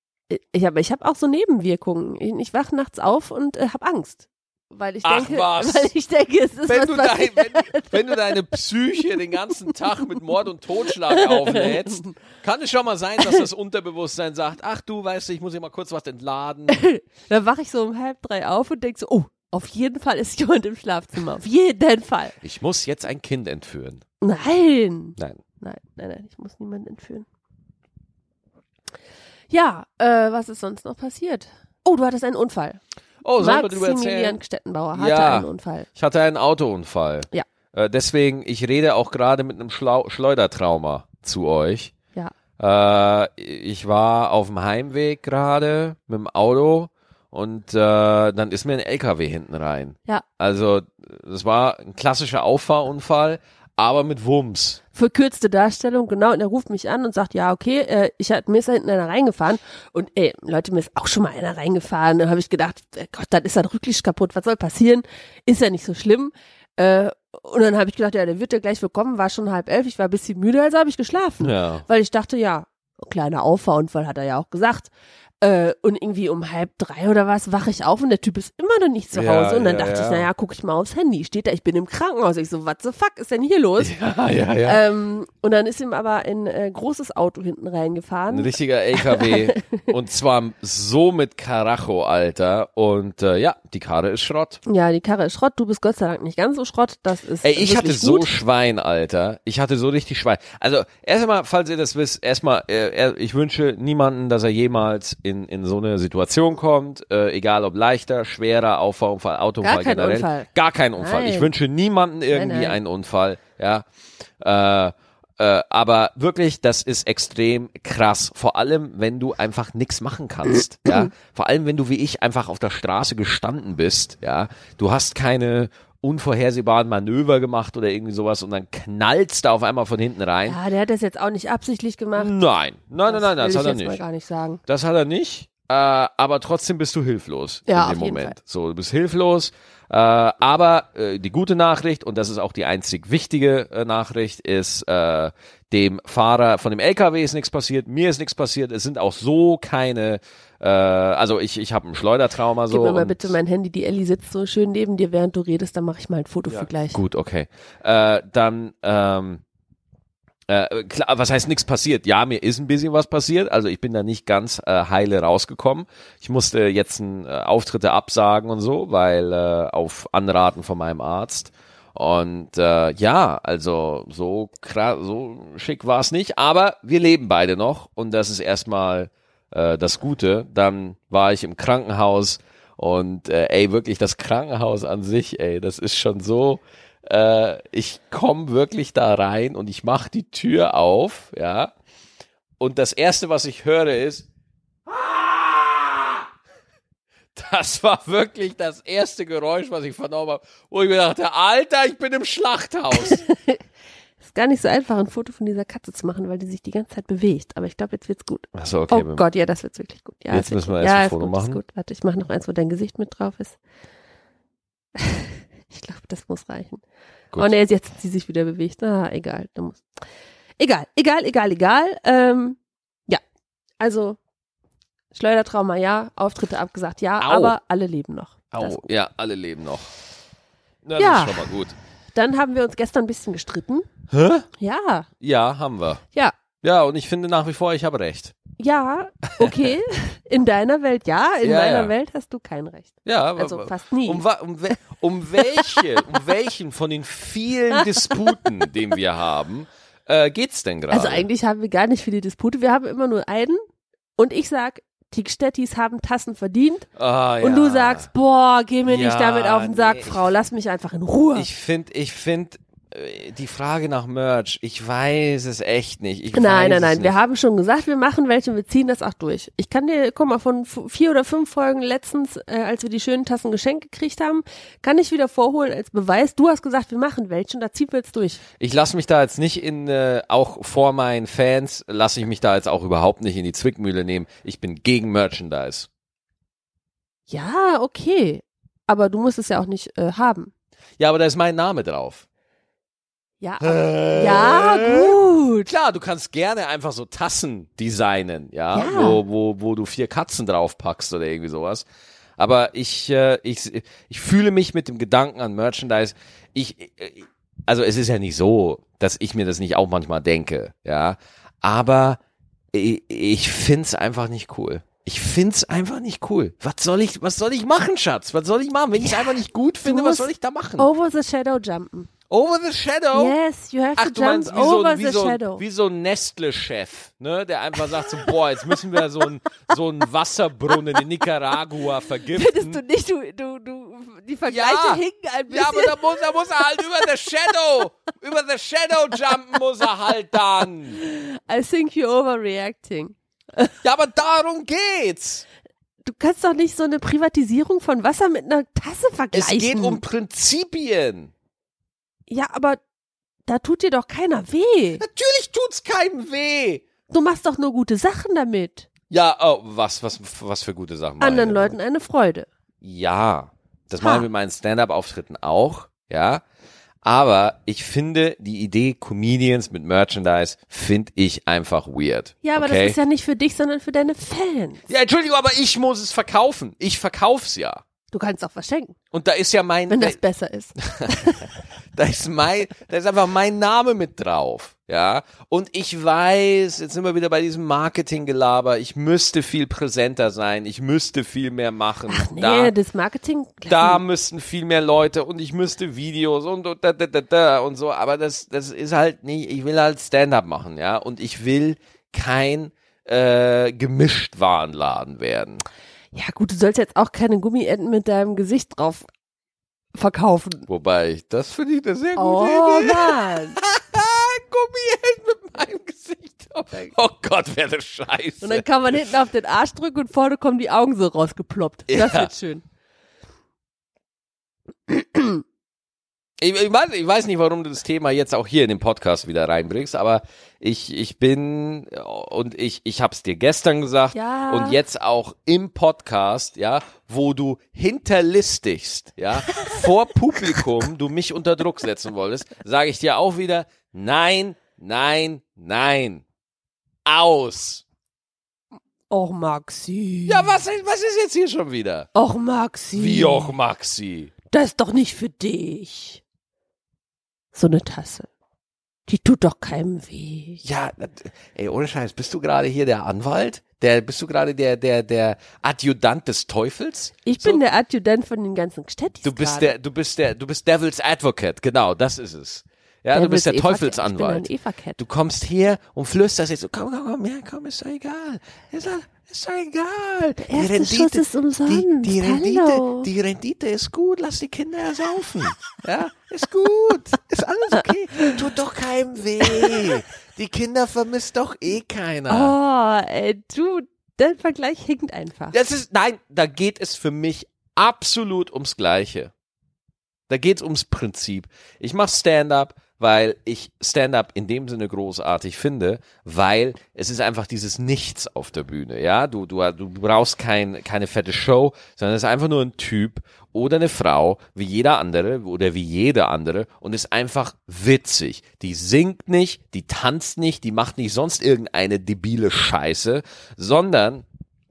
Ich habe ich hab auch so Nebenwirkungen. Ich, ich wache nachts auf und äh, habe Angst. Weil ich Ach, denke, was? weil ich denke, es ist Wenn was du, passiert. dein, wenn, wenn du deine Psyche den ganzen Tag mit Mord und Totschlag auflädst, kann es schon mal sein, dass das Unterbewusstsein sagt, ach du, weißt du, ich muss hier mal kurz was entladen. Dann wache ich so um halb drei auf und denke so, oh, auf jeden Fall ist jemand im Schlafzimmer. Auf jeden Fall. Ich muss jetzt ein Kind entführen. Nein. Nein. Nein, nein, nein, ich muss niemanden entführen. Ja, äh, was ist sonst noch passiert? Oh, du hattest einen Unfall. Oh, sollen wir drüber Maximilian erzählen? Stettenbauer hatte Ja. einen Unfall. Ich hatte einen Autounfall. Ja. Äh, deswegen, ich rede auch gerade mit einem Schlau Schleudertrauma zu euch. Ja. Äh, ich war auf dem Heimweg gerade mit dem Auto und äh, dann ist mir ein LKW hinten rein. Ja. Also, das war ein klassischer Auffahrunfall, aber mit Wumms. verkürzte Darstellung, genau, und er ruft mich an und sagt, ja, okay, äh, ich hat, mir ist da hinten einer reingefahren und ey, Leute, mir ist auch schon mal einer reingefahren, da habe ich gedacht, äh, Gott, dann ist er rücklicht kaputt, was soll passieren, ist ja nicht so schlimm, äh, und dann habe ich gedacht, ja, der wird ja gleich willkommen, war schon halb elf, ich war ein bisschen müde, also habe ich geschlafen, Ja. weil ich dachte, ja, kleiner Auffahrunfall, hat er ja auch gesagt, äh, und irgendwie um halb drei oder was wache ich auf und der Typ ist immer noch nicht zu Hause. Ja, und dann ja, dachte ich, ja. naja, gucke ich mal aufs Handy. Steht da, ich bin im Krankenhaus. Ich so, what the fuck ist denn hier los? Ja, ja, ja. Ähm, und dann ist ihm aber ein äh, großes Auto hinten Ein reingefahren. richtiger LKW. und zwar so mit Karacho, Alter. Und äh, ja, die Karre ist Schrott. ja, die Karre ist Schrott. Du bist Gott sei Dank nicht ganz so Schrott. Das ist Ey, ich hatte wirklich so gut. Schwein, Alter. Ich hatte so richtig Schwein. Also, erstmal, falls ihr das wisst, erstmal, äh, er- ich wünsche niemanden, dass er jemals in, in so eine Situation kommt, äh, egal ob leichter, schwerer, Auffahrunfall, Autounfall Gar kein generell. Unfall. Gar kein Unfall. Nein. Ich wünsche niemanden irgendwie nein. einen Unfall, ja. Äh, äh, aber wirklich, das ist extrem krass. Vor allem, wenn du einfach nichts machen kannst. ja. Vor allem, wenn du wie ich einfach auf der Straße gestanden bist. Ja. Du hast keine unvorhersehbaren Manöver gemacht oder irgendwie sowas und dann knallst du auf einmal von hinten rein. Ja, der hat das jetzt auch nicht absichtlich gemacht. Nein, nein, nein, nein, das, will hat ich er jetzt mal nicht. gar nicht sagen. Das hat er nicht. Äh, aber trotzdem bist du hilflos Ja, in dem auf jeden Moment. Fall. So, du bist hilflos. Äh, aber äh, die gute Nachricht, und das ist auch die einzig wichtige äh, Nachricht, ist, äh, dem Fahrer von dem LKW ist nichts passiert, mir ist nichts passiert, es sind auch so keine, äh, also ich, ich habe ein Schleudertrauma so. Gib mir mal und- bitte mein Handy. Die Ellie sitzt so schön neben dir, während du redest. Dann mache ich mal ein Foto für gleich. Gut, okay. Äh, dann, ähm, äh, klar, was heißt nichts passiert? Ja, mir ist ein bisschen was passiert. Also ich bin da nicht ganz äh, heile rausgekommen. Ich musste jetzt ein, äh, Auftritte absagen und so, weil äh, auf Anraten von meinem Arzt. Und äh, ja, also so kra so schick war es nicht. Aber wir leben beide noch und das ist erstmal äh, das Gute. Dann war ich im Krankenhaus und äh, ey, wirklich das Krankenhaus an sich, ey, das ist schon so. Äh, ich komme wirklich da rein und ich mache die Tür auf, ja. Und das erste, was ich höre, ist. "Ah!" Das war wirklich das erste Geräusch, was ich vernommen habe, wo ich mir dachte, Alter, ich bin im Schlachthaus. Ist gar nicht so einfach, ein Foto von dieser Katze zu machen, weil die sich die ganze Zeit bewegt. Aber ich glaube, jetzt wird's gut. Achso, okay. oh Gott, ja, das wird's wirklich gut. Ja, Jetzt ist wirklich müssen wir gut. erst ja, ein ist Foto gut, Ist machen. gut. Warte, ich mache noch eins, wo dein Gesicht mit drauf ist. ich glaube, das muss reichen. Gut. Oh nee, jetzt hat sie sich wieder bewegt. Ah, egal. Da muss. Egal, egal, egal, egal. Ähm, ja, also Schleudertrauma ja, Auftritte abgesagt ja, Au. aber alle leben noch. Das- Au, ja, alle leben noch. Na, Ja. das ist schon mal gut. Dann haben wir uns gestern ein bisschen gestritten. Hä? Ja, Ja, haben wir. ja, Ja, und ich finde nach wie vor, ich habe recht. Ja, okay. In deiner Welt ja, in Ja, meiner ja. Welt hast du kein Recht. Ja, Also wa- fast nie. Um, wa- um, we- um welche, um welchen von den vielen Disputen, den wir haben, äh, geht's denn gerade? Also eigentlich haben wir gar nicht viele Dispute. Wir haben immer nur einen. Und ich sag, die Gstettis haben Tassen verdient. Ah, Und ja. du sagst, boah, geh mir Ja, nicht damit auf den Sack, nee, ich- Frau, lass mich einfach in Ruhe. Ich finde, ich finde die Frage nach Merch, ich weiß es echt nicht. Ich weiß nein, nein, nein. es Wir nicht. haben schon gesagt, wir machen welche, wir ziehen das auch durch. Ich kann dir, guck mal, von f- vier oder fünf Folgen letztens, äh, als wir die schönen Tassen geschenkt gekriegt haben, kann ich wieder vorholen als Beweis. Du hast gesagt, wir machen welche und da ziehen wir jetzt durch. Ich lasse mich da jetzt nicht in, äh, auch vor meinen Fans, lasse ich mich da jetzt auch überhaupt nicht in die Zwickmühle nehmen. Ich bin gegen Merchandise. Ja, okay. Aber du musst es ja auch nicht äh, haben. Ja, aber da ist mein Name drauf. Ja, aber, ja, gut. Klar, du kannst gerne einfach so Tassen designen, ja, Ja. Wo, wo, wo du vier Katzen draufpackst oder irgendwie sowas. Aber ich, äh, ich, ich fühle mich mit dem Gedanken an Merchandise. Ich, äh, also es ist ja nicht so, dass ich mir das nicht auch manchmal denke, ja. Aber ich, ich find's einfach nicht cool. Ich find's einfach nicht cool. Was soll ich, was soll ich machen, Schatz? Was soll ich machen? Wenn ich's einfach nicht gut finde, was musst Oh. soll ich da machen? Over the shadow jumpen. Over the shadow? Yes, you have Ach, to du jump meinst wie so, over ein- wie the so, shadow. ein- wie so ein Nestle-Chef, ne? der einfach sagt so, boah, jetzt müssen wir so einen so einen Wasserbrunnen in Nicaragua vergiften. Findest du nicht, du, du, du, die Vergleiche Ja. hinken ein bisschen. ja, aber da muss, da muss er halt über the shadow, über the shadow jumpen muss er halt dann. I think you're overreacting. Ja, aber darum geht's. Du kannst doch nicht so eine Privatisierung von Wasser mit einer Tasse Es vergleichen. geht um Prinzipien. Ja, aber da tut dir doch keiner weh. Natürlich tut's keinem weh. Du machst doch nur gute Sachen damit. Ja, oh, was, was, was für gute Sachen. meine. Anderen Leuten eine Freude. Ja, das Ha. mache ich mit meinen Stand-up-Auftritten auch, ja. Aber ich finde die Idee Comedians mit Merchandise finde ich einfach weird. Ja, aber okay? das ist ja nicht für dich, sondern für deine Fans. ja, Entschuldigung, aber ich muss es verkaufen. Ich verkauf's ja. Du kannst auch verschenken, Und da ist ja mein, wenn da, das besser ist. da ist mein, da ist einfach mein Name mit drauf, ja. Und ich weiß, jetzt sind wir wieder bei diesem Marketinggelaber. Ich müsste viel präsenter sein. Ich müsste viel mehr machen. Ach nee, da, das Marketing. da Hm. müssten viel mehr Leute und ich müsste Videos und und da, da, da, da und so, aber das das ist halt nicht, ich will halt Stand-up machen, ja, und ich will kein äh, gemischt Warenladen werden. Ja gut, du sollst jetzt auch keine Gummienten mit deinem Gesicht drauf verkaufen. Wobei ich das finde ich eine sehr gute Oh Idee. Mann. Gummihelm mit meinem Gesicht. auf. Oh Gott, wäre das scheiße. Und dann kann man hinten auf den Arsch drücken und vorne kommen die Augen so rausgeploppt. Das Ja. wird schön. Ich, ich, weiß, ich weiß nicht, warum du das Thema jetzt auch hier in den Podcast wieder reinbringst, aber ich, ich bin und ich, ich habe es dir gestern gesagt Ja. und jetzt auch im Podcast, ja, wo du hinterlistigst, ja, vor Publikum du mich unter Druck setzen wolltest, sage ich dir auch wieder, nein, nein, nein. Aus. Och Maxi. Ja, was, was ist jetzt hier schon wieder? Och Maxi. Wie auch Maxi. Das ist doch nicht für dich. So eine Tasse. Die tut doch keinem weh. Ja, das- ey, ohne Scheiß, bist du gerade hier der Anwalt? Der, bist du gerade der, der, der Adjutant des Teufels? Ich So, bin der Adjutant von den ganzen Gstettis Du bist gerade. der, du bist der, du bist Devil's Advocate, genau, das ist es. Ja, du Devil's bist der Eva-Cat. Ich Teufelsanwalt. bin ein Eva-Cat. Du kommst hier und flüsterst jetzt so, komm, komm, komm, ja, komm, ist doch egal. Ist doch, ist doch egal. Der erste Schuss ist umsonst. Die, die, Rendite, Hallo. die Rendite ist gut, lass die Kinder ersaufen. ja, ist gut. Ist alles okay. Tut doch keinem weh. Die Kinder vermisst doch eh keiner. Oh, ey, du, der Vergleich hinkt einfach. Das ist, nein, da geht es für mich absolut ums Gleiche. Da geht es ums Prinzip. Ich mache Stand-up, weil ich Stand-up in dem Sinne großartig finde, weil es ist einfach dieses Nichts auf der Bühne. Ja, du, du, du brauchst kein, keine fette Show, sondern es ist einfach nur ein Typ oder eine Frau, wie jeder andere oder wie jede andere und ist einfach witzig. Die singt nicht, die tanzt nicht, die macht nicht sonst irgendeine debile Scheiße, sondern